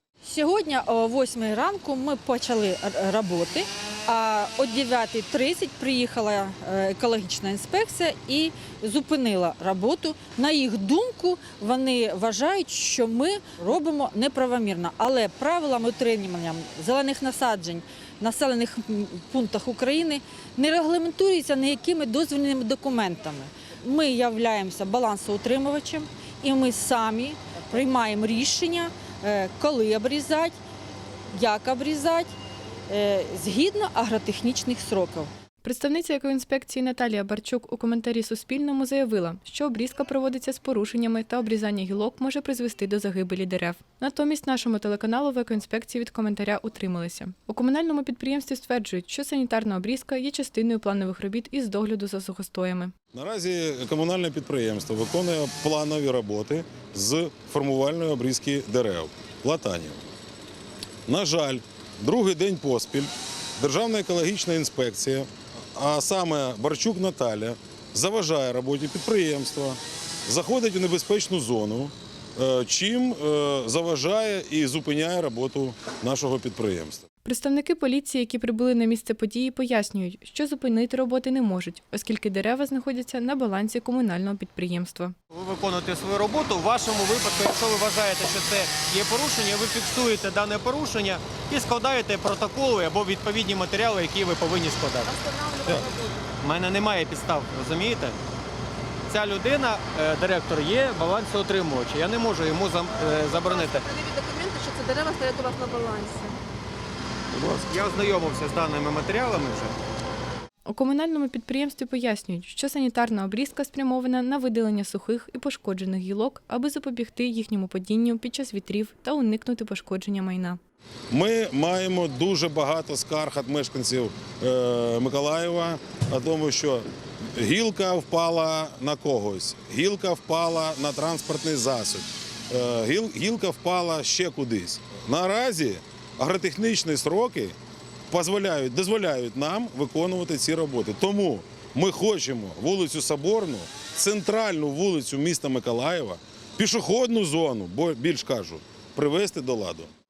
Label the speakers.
Speaker 1: Сьогодні о 8 ранку ми почали роботи, а о 9.30 приїхала е, екологічна інспекція і зупинила роботу. На їх думку, вони вважають, що ми робимо неправомірно, але правилами утримання зелених насаджень в населених пунктах України не регламентується ніякими дозвільними документами. Ми являємося балансоутримувачем і ми самі приймаємо рішення, е, коли обрізати, як обрізати, згідно агротехнічних сроків.
Speaker 2: Представниця екоінспекції Наталія Барчук у коментарі Суспільному заявила, що обрізка проводиться з порушеннями та обрізання гілок може призвести до загибелі дерев. Натомість нашому телеканалу в екоінспекції від коментаря утрималися. У комунальному підприємстві стверджують, що санітарна обрізка є частиною планових робіт із догляду за сухостоями.
Speaker 3: Наразі комунальне підприємство виконує планові роботи з формувальної обрізки дерев, платанів. На жаль, другий день поспіль Державна екологічна інспекція, а саме Барчук Наталя, заважає роботі підприємства, заходить у небезпечну зону, е, чим е, заважає і зупиняє роботу нашого підприємства.
Speaker 2: Представники поліції, які прибули на місце події, пояснюють, що зупинити роботи не можуть, оскільки дерева знаходяться на балансі комунального підприємства.
Speaker 4: Ви виконуєте свою роботу. У вашому випадку, якщо ви вважаєте, що це є порушення, ви фіксуєте дане порушення і складаєте протоколи або відповідні матеріали, які ви повинні складати. У мене немає підстав, розумієте? Ця людина, е, директор, є балансоутримувачем. Я не можу йому е, заборонити.
Speaker 5: Документи, що це дерева стоять у вас на балансі.
Speaker 4: Я ознайомився з даними матеріалами вже.
Speaker 2: У комунальному підприємстві пояснюють, що санітарна обрізка спрямована на видалення сухих і пошкоджених гілок, аби запобігти їхньому падінню під час вітрів та уникнути пошкодження майна.
Speaker 3: Ми маємо дуже багато скарг від мешканців е, Миколаєва о тому, що гілка впала на когось, гілка впала на транспортний засіб, е, гілка впала ще кудись. Наразі агротехнічні сроки дозволяють, нам виконувати ці роботи. Тому ми хочемо вулицю Соборну, центральну вулицю міста Миколаєва, пішохідну зону, бо більш кажу, привести до ладу.